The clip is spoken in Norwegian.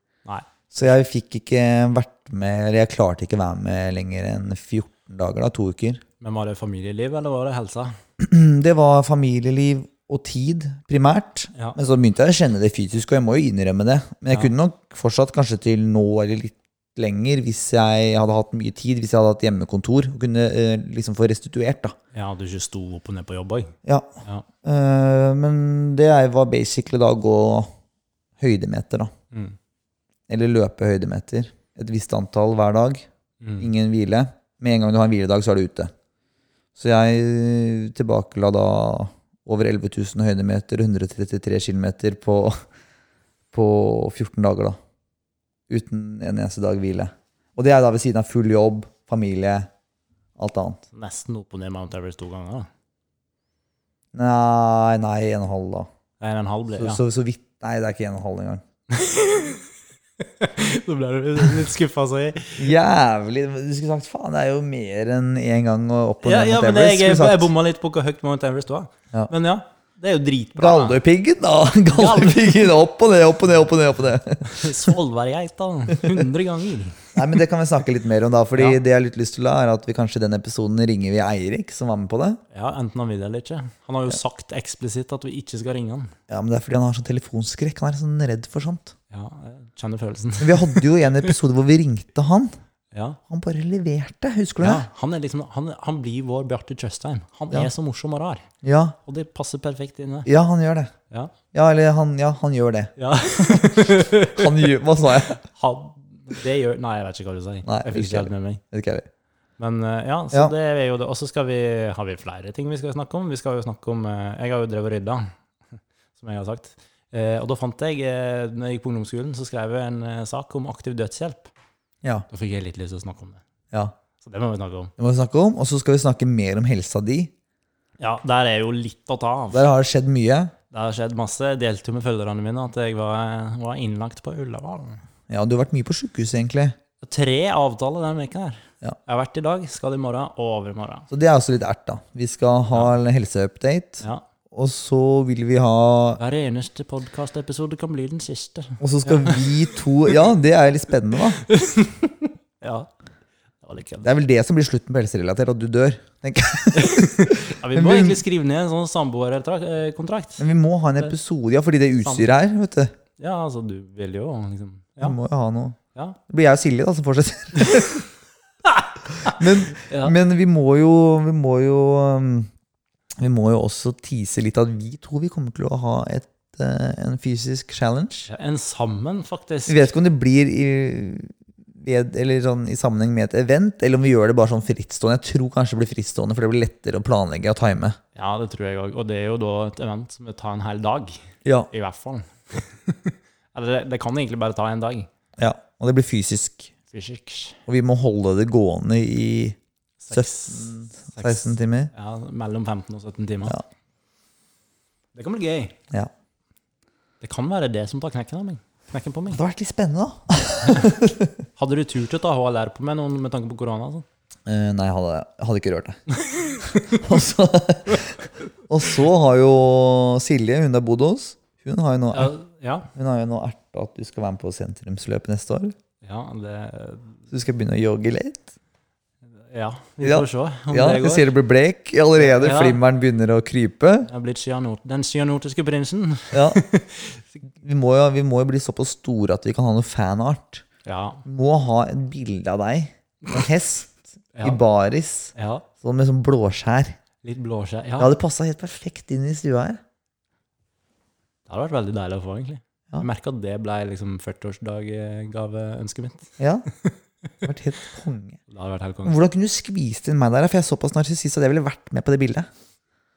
Nei. Så jeg fikk ikke vært med, eller jeg klarte ikke være med lenger enn 14 dager, da, to uker. Men var det familieliv, eller var det helsa? Det var familieliv og tid, primært. Ja. Men så begynte jeg å kjenne det fysisk, og jeg må jo innrømme det. Men jeg Ja. kunne nok fortsatt kanskje til nå eller litt lenger hvis jeg hadde hatt mye tid, hvis jeg hadde hatt hjemmekontor, og kunne eh, liksom få restituert, da. Jeg hadde ikke sto opp og ned på jobb òg. Ja. Ja. Eh, men det er- var basically da å gå høydemeter, da. Mm. Eller løpe høydemeter. Et visst antall hver dag. Mm. Ingen hvile. Med en gang du har en hviledag, så er du ute. Så jeg tilbakela da over 11 000 høydemeter, 133 km på, på 14 dager, da. Uten en eneste dag hvile. Og det er da ved siden av full jobb, familie, alt annet. Nesten opp og ned Mount Everest to ganger. da. Nei, nei, en og en halv, da. En og en halv ble Så, ja. så, så vidt Nei, det er ikke en og en halv engang. Så ble du litt skuffa, så jeg. Jævlig! Du skulle sagt faen, det er jo mer enn én gang og opp og Ja, ned ja, mot men det, Everest. jeg, Skulle jeg, jeg sagt bomma litt på hvor høyt Mount Everest var. Ja. Men ja, det er jo dritbra. da. Galdhøpiggen, da! Galdhøpiggen opp og ned, opp og ned, opp og ned. opp og ned. Svolværgeit, da. 100 ganger. Nei, men Det kan vi snakke litt mer om, da. Fordi Ja. det jeg har litt lyst til, da, er at vi kanskje i den episoden ringer vi Eirik, som var med på det. Ja, Enten han vil eller ikke. Han har jo sagt eksplisitt at vi ikke skal ringe han. Ja, men Det er fordi han har sånn telefonskrekk. Han er sånn redd for sånt. Ja, jeg Kjenner følelsen. Men vi hadde jo en episode hvor vi ringte han. Ja. Han bare leverte, husker du ja det? han, er liksom, han, han blir vår Bjarte Tjøstheim. Han Ja. er så morsom og rar. Ja, Og det passer perfekt inne. ja han gjør det. Ja. Ja, eller han, ja, han gjør det. ja. Han gjør, Hva sa jeg? Han, det gjør Nei, jeg vet ikke hva du sier. Nei, jeg fikk ikke ikke helt med meg. Vet ikke jeg. Men eh, ja, så Ja. det er jo det. Og så skal vi, har vi flere ting vi skal snakke om. Vi skal jo snakke om eh, Jeg har jo drevet og rydda, som jeg har sagt. Eh, og da fant jeg, eh, når jeg gikk på ungdomsskolen, så skrev jeg en eh, sak om aktiv dødshjelp. Ja, Da fikk jeg litt lyst til å snakke om det. ja. Så det må vi snakke om. Det må vi snakke om. Og så skal vi snakke mer om helsa di. Ja, der er jo litt å ta av. Der har det skjedd mye. Det har skjedd masse. Jeg delte jo med følgerne mine at jeg var, var innlagt på Ullevål. Ja, du har vært mye på sjukehuset, egentlig. Tre avtaler denne uka her. Ja. Jeg har vært i dag, skal i morgen og over i morgen. Så det er også litt ert, da. Vi skal ha en helseupdate, Ja. og så vil vi ha Hver eneste podkastepisode kan bli den siste. Og så skal vi to Ja, det er litt spennende, da. Ja. Det var litt kødd. Det er vel det som blir slutten på helserelatert, at du dør. tenker jeg. Ja, vi må egentlig skrive ned en sånn samboerkontrakt. Eh, Men vi må ha en episode, ja, fordi det utstyret her, vet du. Ja, altså, du vil jo liksom Vi Ja. må jo ha noe. ja. Det blir jeg og Silje, da, som fortsetter. Men, Ja. men vi må jo Vi må jo um, Vi må jo også tease litt at vi to vi kommer til å ha et, eh, en fysisk challenge. En sammen, faktisk. Vi vet ikke om det blir i, ved, eller sånn, i sammenheng med et event, eller om vi gjør det bare sånn frittstående. Jeg tror kanskje det blir frittstående, for det blir lettere å planlegge og time. Ja, det tror jeg òg. Og det er jo da et event som vil ta en hel dag. Ja. I hvert fall. Eller det, det kan egentlig bare ta en dag. ja. Og det blir fysisk. Fysisk. Og vi må holde det gående i Seks- 17-16 timer. Ja, mellom 15 og 17 timer. Ja. Det kan bli gøy. Ja. Det kan være det som tar knekken av meg. Knekken på meg. Det har vært litt spennende, da. Hadde du tur til å ta HLR på meg noen med tanke på korona? og sånn? Eh, nei, jeg hadde, jeg hadde ikke rørt det. og, så, og så har jo Silje, hun der bodde hos, hun har jo nå, Ja, ja. hun har jo nå erta at du skal være med på sentrumsløpet neste år. ja, det Så du skal begynne å jogge litt. Ja, vi Ja. får se om Ja, det jeg går. ser det blir blek allerede. Ja. Flimmeren begynner å krype. Jeg har blitt cyanot, den cyanotiske prinsen. Ja. Vi, må jo, vi må jo bli såpass store at vi kan ha noe fanart. Ja. Vi må ha et bilde av deg. En hest i ja. baris. ja. Sånn med sånn blåskjær. Litt blåskjær. Ja, Det hadde passa helt perfekt inn i stua her. det hadde vært veldig deilig å få, egentlig. Ja. Jeg merka at det ble liksom 40-årsdaggaveønsket mitt. Ja. Det hadde vært helt konge. Det hadde vært helt konge. Hvordan kunne du skvist inn meg der? For jeg er såpass narsissist at jeg ville vært med på det bildet.